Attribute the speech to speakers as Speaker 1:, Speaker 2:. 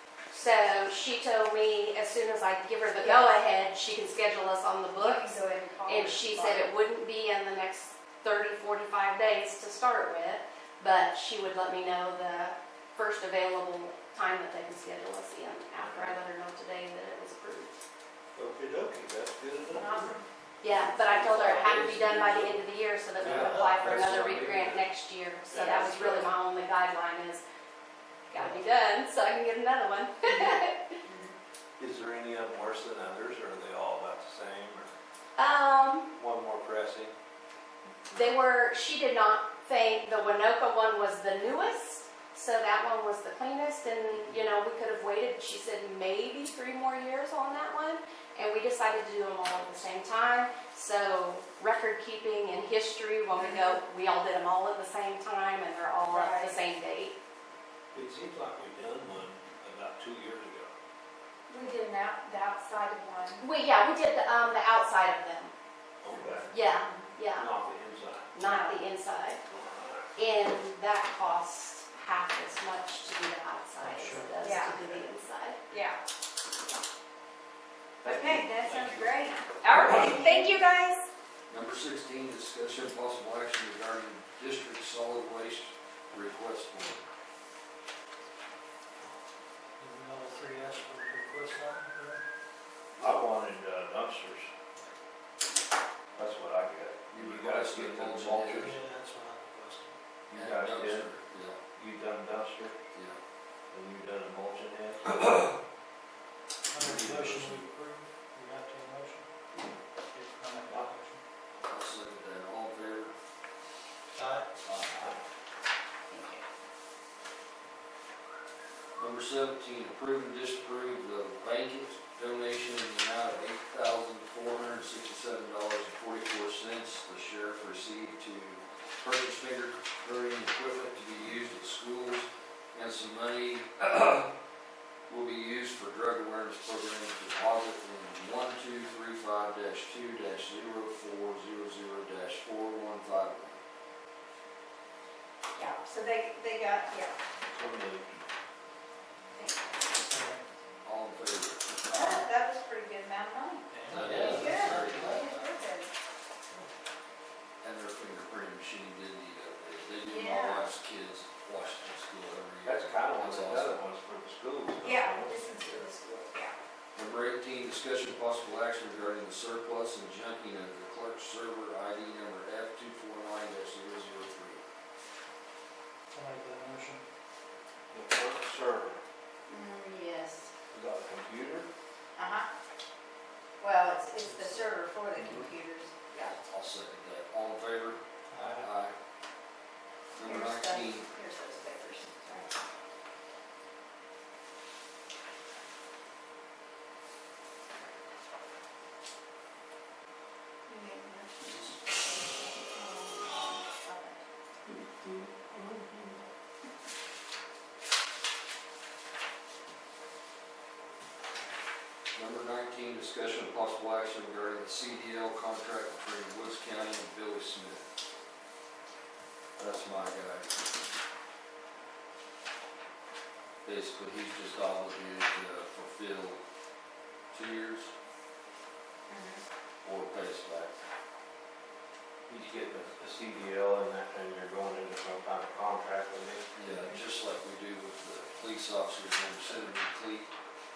Speaker 1: So she told me as soon as I give her the go-ahead, she can schedule us on the books.
Speaker 2: Go ahead and call
Speaker 1: And
Speaker 2: her.
Speaker 1: she said it wouldn't be in the next 30, 45 days to start with, but she would let me know the first available time that they can schedule us in after I let her know today that it was approved.
Speaker 3: Okey dokey, that's good enough.
Speaker 2: Awesome.
Speaker 1: Yeah, but I told her it had to be done by the end of the year so that we could apply for
Speaker 3: Yeah, that's
Speaker 1: another
Speaker 3: what I mean.
Speaker 1: re-grant next year. So
Speaker 2: Yeah,
Speaker 1: that was
Speaker 2: that's
Speaker 1: really
Speaker 2: good.
Speaker 1: my only guideline is, gotta be done so I can get another one.
Speaker 3: Is there any of them worse than others, or are they all about the same, or
Speaker 1: Um,
Speaker 3: one more pressing?
Speaker 1: They were, she did not think the Winoka one was the newest, so that one was the cleanest, and, you know, we could have waited, she said, maybe three more years on that one, and we decided to do them all at the same time, so record keeping and history, when we go, we all did them all at the same time, and they're all at
Speaker 2: Right.
Speaker 1: the same date.
Speaker 3: It seems like we done one about two years ago.
Speaker 2: We did an out, the outside of one.
Speaker 1: We, yeah, we did, um, the outside of them,
Speaker 3: Okay.
Speaker 1: yeah, yeah,
Speaker 3: Not the inside.
Speaker 1: not the inside, and that costs half as much to do the outside as it does
Speaker 2: Yeah.
Speaker 1: to do the inside.
Speaker 2: Yeah.
Speaker 3: Thank
Speaker 2: Okay,
Speaker 3: you. Thank
Speaker 2: that sounds
Speaker 3: you.
Speaker 2: great. All right, thank you guys.
Speaker 4: Number sixteen, discussion of possible action regarding district solid waste request form.
Speaker 5: All three asked for a request on it,
Speaker 3: I wanted uh, dumpsters. That's what I got.
Speaker 4: You
Speaker 3: You guys get
Speaker 4: requested
Speaker 3: them
Speaker 4: mulch
Speaker 3: all.
Speaker 4: and
Speaker 5: yeah,
Speaker 4: ditch.
Speaker 5: that's what I requested.
Speaker 3: You
Speaker 4: And
Speaker 3: guys
Speaker 4: dumpster.
Speaker 3: did?
Speaker 4: Yeah,
Speaker 3: You done dumpster,
Speaker 4: yeah.
Speaker 3: and you done a mulching head?
Speaker 5: I make a motion we approve, we have to have a motion. If I make a motion.
Speaker 4: I'll second that. All in favor?
Speaker 5: Aye.
Speaker 4: Number seventeen, approve and disapprove the blanket donation in the amount of eight thousand four hundred and sixty-seven dollars and forty-four cents the sheriff received to purchase finger printing equipment to be used at schools, and some money will be used for drug awareness program deposit in one two three five two 400 four one five one.
Speaker 2: Yeah, so they, they got, yeah.
Speaker 3: So moved.
Speaker 4: All in favor?
Speaker 2: That that was pretty good amount of money.
Speaker 5: And-
Speaker 4: Yeah, that's
Speaker 2: Good.
Speaker 4: very
Speaker 2: Yeah,
Speaker 4: good.
Speaker 2: very good.
Speaker 4: And their fingerprint machine did need updates. They do my
Speaker 2: Yeah.
Speaker 4: wife's kids Washington school every year.
Speaker 3: That's kind of one of
Speaker 4: That's
Speaker 3: the
Speaker 4: awesome.
Speaker 3: other ones for the schools. don't
Speaker 2: Yeah,
Speaker 3: you?
Speaker 2: this is good, this is good, yeah.
Speaker 4: Number eighteen, discussion of possible action regarding the surplus and junking of the clerk's server ID number F two four nine 3
Speaker 5: I make that motion.
Speaker 3: The clerk server,
Speaker 2: Yes.
Speaker 3: is that a computer?
Speaker 2: Uh-huh. Well, it's, it's the server for the computers. Yeah.
Speaker 4: I'll second that. All in favor?
Speaker 5: Aye.
Speaker 4: Aye. Number
Speaker 2: Here's the-
Speaker 4: nineteen,
Speaker 2: Here's those papers, sorry. You made a motion. Um,
Speaker 4: number nineteen, discussion of possible action regarding the CDL contract between Woods County and Billy Smith. That's my guy. Basically, he's just obligated to fulfill two years
Speaker 2: Mhm.
Speaker 4: or pay us back.
Speaker 3: You get the the CDL and that, and you're going into some kind of contract with it.
Speaker 4: Yeah, just like we do with the police officers and Senator Cleet.